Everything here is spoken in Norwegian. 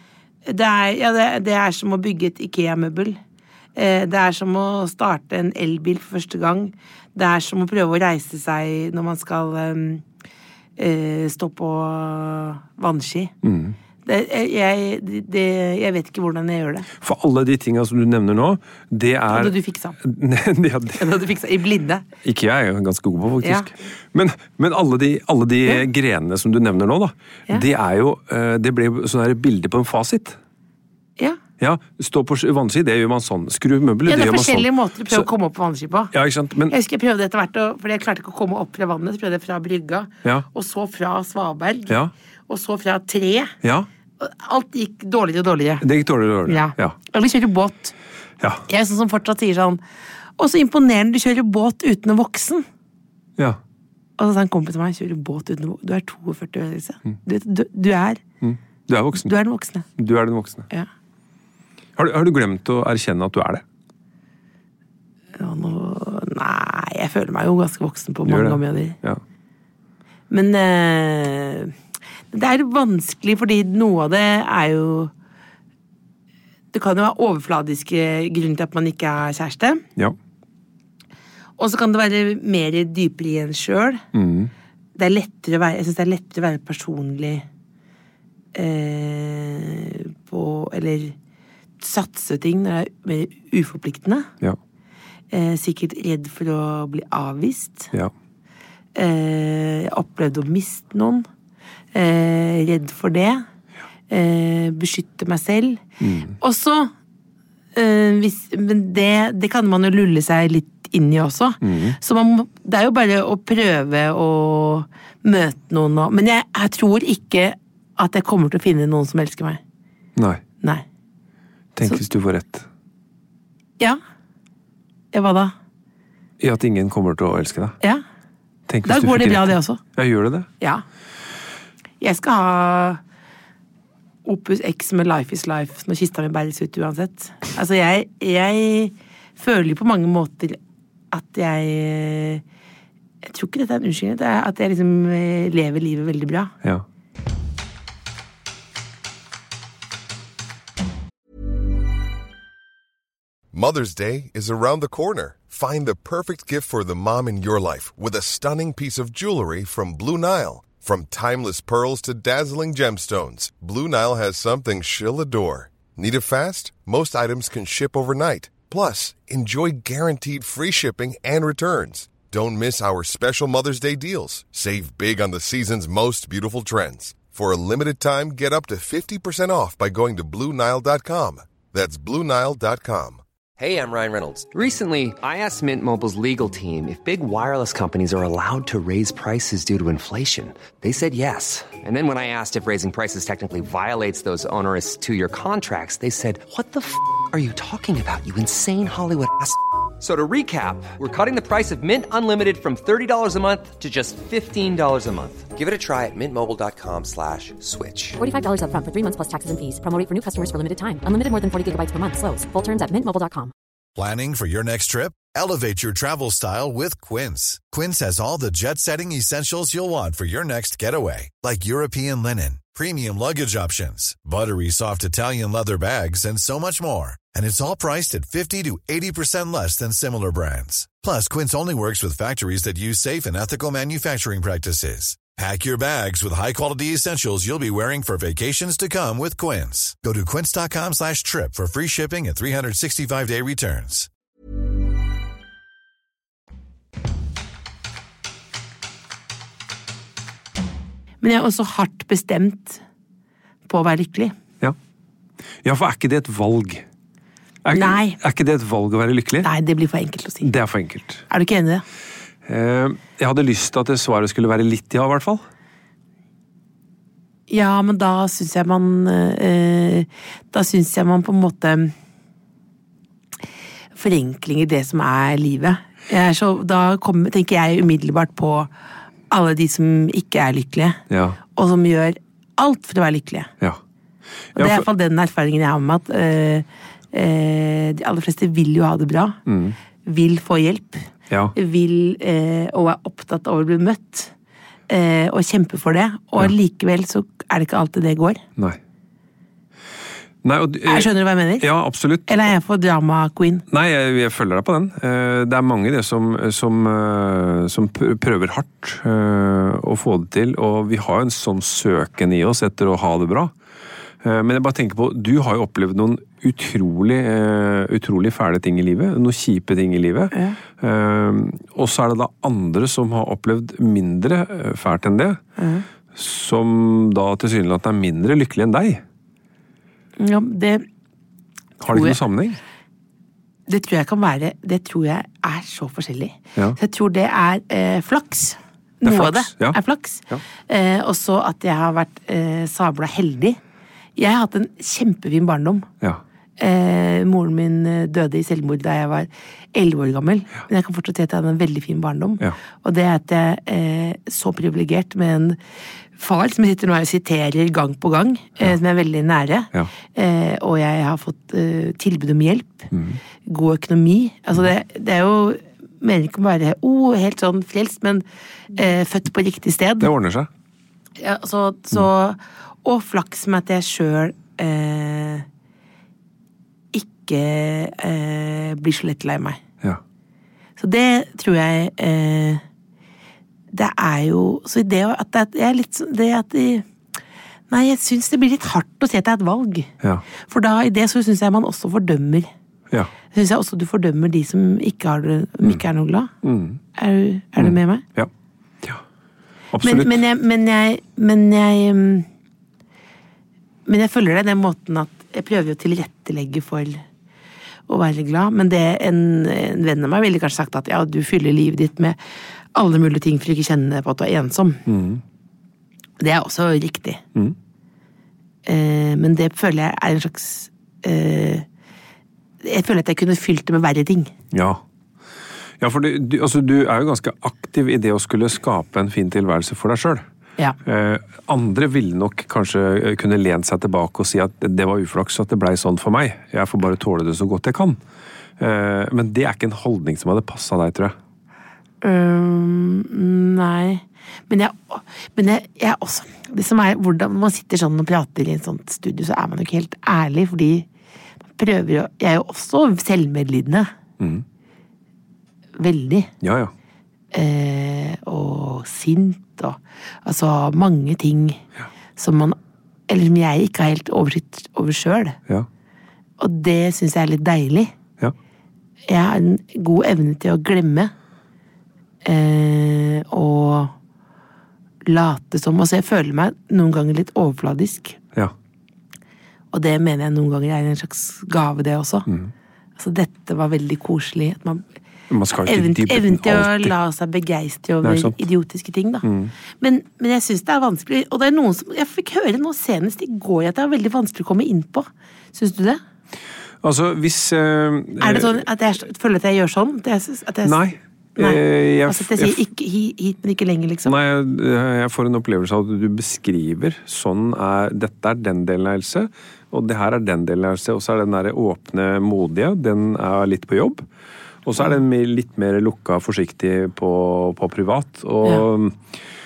Det er, ja, det, det er som å bygge et Ikea-møbel. Eh, Det er som å starte en elbil for første gang. Det er som å prøve å reise seg når man skal em, eh, stå på vannski. Mm. Det, eh, jeg, det, jeg vet ikke hvordan jeg gjør det. For alle de tinga som du nevner nå, det er Hadde du fiksa. det hadde, Det hadde du fiksa i blinde. ikke jeg, jeg er ganske god på, faktisk. Ja. Men, men alle de, alle de grenene som du nevner nå, da, Ja. det er jo eh, Det ble jo sånn her bilde på en fasit. Ja. Ja, Stå på sk- vannski, det gjør man sånn. Skru møbelet, ja, det det er gjør man sånn. forskjellige måter å prøve å Så- komme opp på vannski på. Ja, ikke sant? Men, Jeg husker jeg prøvde etter hvert, å- fordi jeg klarte ikke å komme opp fra vannet. Så prøvde jeg fra brygga, Ja. og så fra svaberg, Ja. og så fra tre. ja, Og Alt gikk dårligere og dårligere. det gikk dårligere og Ja. dårligere. Ja. Eller kjøre båt. Ja. Jeg er sånn som fortsatt sier sånn Å, så imponerende, du kjører båt uten å voksen. ja. Og så sa en kompis til meg, kjører båt uten å voksen. Du er 42 år, Else. Du, vet, du, du, er, Du er Mm. voksen. du er den voksne. Du er den voksne. Ja. Har du, har du glemt å erkjenne at du er det? Ja, nå, nei, jeg føler meg jo ganske voksen på Du gjør mange det. områder. Ja. Men eh, det er vanskelig, fordi noe av det er jo Det kan jo være overfladiske grunner til at man ikke er kjæreste. ja. Og så kan det være mer dypere i en sjøl. Det er lettere å være Jeg synes det er lettere å være personlig eh, på Eller satse ting når det er mer uforpliktende. Ja. Eh, sikkert redd for å bli avvist. ja. Eh, jeg opplevde å miste noen. Eh, redd for det. Eh, beskytte meg selv. Mm. Og så eh, hvis, Men det, det kan man jo lulle seg litt inn i også. Mm. Så man, må- det er jo bare å prøve å møte noen og Men jeg, jeg tror ikke at jeg kommer til å finne noen som elsker meg. Nei. Nei. Tenk Så- hvis du får rett Ja. Ja, hva da? i at ingen kommer til å elske deg. Ja. Tenk Da hvis du går fikk det bra, rett. det også. Ja, gjør det det? Ja. Jeg skal ha Opus X med Life is Life når kista mi bæres ut uansett. Altså, jeg, jeg føler på mange måter at jeg Jeg tror ikke dette er en unnskyldning. Det er at jeg liksom eh, lever livet veldig bra. Ja. Mother's Day is around the corner. Find the perfect gift for the mom in your life with a stunning piece of jewelry from Blue Nile. From timeless pearls to dazzling gemstones, Blue Nile has something she'll adore. Need it fast? Most items can ship overnight. Plus, enjoy guaranteed free shipping and returns. Don't miss our special Mother's Day deals. Save big on the season's most beautiful trends. For a limited time, get up to 50% off by going to Blue Nile.com. That's Blue Nile.com. Hey, I'm Ryan Reynolds. Recently, I asked Mint Mobile's legal team if big wireless companies are allowed to raise prices due to inflation. They said yes. And then when I asked if raising prices technically violates those onerous two year contracts, they said, What the f are you talking about, you insane Hollywood ass? f- So to recap, we're cutting the price of Mint Unlimited from $30 a month to just $15 a month. Give it a try at mintmobile.com slash switch. $45 upfront for three months plus taxes and fees. Promo rate for new customers for limited time. Unlimited more than 40 gigabytes per month. Slows. Full terms at mintmobile.com. Planning for your next trip? Elevate your travel style with Quince. Quince has all the jet setting essentials you'll want for your next getaway, like European linen, premium luggage options, buttery soft Italian leather bags, and so much more. And it's all priced at 50 to 80% less than similar brands. Plus, Quince only works with factories that use safe and ethical manufacturing practices. Pack your bags with high-quality essentials you'll be wearing for vacations to come with Quince. Go to quince.com slash trip for free shipping and 365-day returns. Men jeg er også hardt bestemt på å være lykkelig. Ja. ja, for er ikke det et valg? Er, ikke- Nei. Er ikke det et valg å være lykkelig? Nei, det blir for enkelt å si. Det er for enkelt. Er du ikke enig i det? Eh, jeg hadde lyst til at det svaret skulle være litt ja, i hvert fall. Ja, men da syns jeg man eh, Da syns jeg man på en måte Forenklinger det som er livet. Jeg er så, da kommer, tenker jeg umiddelbart på alle de som ikke er lykkelige, Ja. og som gjør alt for å være lykkelige. Ja. Og Det Ja, er i for- hvert fall den erfaringen jeg har med at eh, eh, de aller fleste vil jo ha det bra. Mm. Vil få hjelp. Ja. Vil, eh, og er opptatt av å bli møtt. eh, og kjempe for det. Og likevel så er det ikke alltid det går. Nei. Nei og, eh, Jeg skjønner du hva jeg mener? Ja, absolutt. Eller er jeg for drama queen? Nei, jeg, jeg følger deg på den. Eh, Det er mange det som, som, eh, som pr- prøver hardt eh, å få det til, og vi har jo en sånn søken i oss etter å ha det bra. Eh, Men jeg bare tenker på, du har jo opplevd noen utrolig, eh, utrolig fæle ting i livet. Noen kjipe ting i livet. Eh, Og så er det da andre som har opplevd mindre eh, fælt enn det. Som da tilsynelatende er mindre lykkelig enn deg. Ja, det, Har det Tror ikke jeg- noen sammenheng? det tror jeg kan være Det tror jeg er så forskjellig. Ja. Så jeg tror det er eh, flaks. er Noe av det flaks, ja. er flaks. Eh, og så at jeg har vært eh, sabla heldig. Jeg har hatt en kjempefin barndom. Ja. Eh, moren min eh, døde i selvmord da jeg var elleve år gammel. Men jeg kan fortsatt si at jeg hadde en veldig fin barndom. Ja. Og det at jeg eh, så privilegert med en far som jeg sitter nå og siterer gang på gang, eh, som jeg er veldig nære. Ja. Eh, og jeg har fått eh, tilbud om hjelp. Mm. God økonomi. Altså det, det er jo Mener ikke å være oh, helt sånn frelst, men eh, født på riktig sted. Det ordner seg. Ja, så, så, og flaks med at jeg sjøl eh, ikke eh, blir så lett lei meg. Ja. Så det tror jeg eh, Det er jo Så det at det er litt sånn Det at de, Nei, jeg syns det blir litt hardt å se til et valg. Ja. For da i det så syns jeg man også fordømmer. Ja. Syns jeg også du fordømmer de som ikke, har det, som ikke er noe glad. Er, du- er du med meg? Ja. ja. Men, Absolutt. men jeg Men jeg Men jeg, um, men jeg følger deg den måten at jeg prøver jo å tilrettelegge for å være glad, men det en, en venn av meg ville kanskje sagt at ja, du fyller livet ditt med alle mulige ting for å ikke kjenne på at du er ensom. Det er også riktig. Eh, men det føler jeg er en slags eh, Jeg føler at jeg kunne fylt det med verre ting. Ja. ja, for du, du, altså, du er jo ganske aktiv i det å skulle skape en fin tilværelse for deg sjøl. Ja. Eh, andre ville nok kanskje eh, kunne lent seg tilbake og si at det var uflaks at det blei sånn for meg. Jeg får bare tåle det så godt jeg kan. Eh, men det er ikke en holdning som hadde passa deg, tror jeg. Øhm, nei. Men, jeg, men jeg, jeg er også det som er, hvordan Når man sitter sånn og prater i et sånt studio, så er man jo ikke helt ærlig, fordi man prøver jo Jeg er jo også selvmedlidende. Veldig. Ja, ja. Eh, og sint og Altså mange ting som man Eller som jeg ikke har helt oversikt over sjøl. Ja. Og det syns jeg er litt deilig ja. jeg har en god evne til å glemme. Eh, og late som. Altså, jeg føler meg noen ganger litt overfladisk. ja. Og det mener jeg noen ganger er en slags gave, det også. Mm. Altså, dette var veldig koselig. At man, Man skal jo ikke i evn- dybden evnen til å alltid. la seg begeistre Nei, over ikke sant. Mm. idiotiske ting, da. Men, men jeg syns det er vanskelig. Og det er noen som Jeg fikk høre nå senest i går at det er veldig vanskelig å komme inn på. Syns du det? Altså, hvis eh, Er det sånn at jeg føler at jeg gjør sånn? At jeg, synes- at jeg, Nei. Nei. Eh, jeg- altså at jeg sier ikke hi- hit, men ikke lenger, liksom? Nei, jeg- jeg får en opplevelse av at du beskriver sånn er Dette er den delen av Else, og det her er den delen av Else. Og så er den der åpne, modige, den er litt på jobb. Og så er den mer- litt mer lukka, forsiktig på, på privat. Og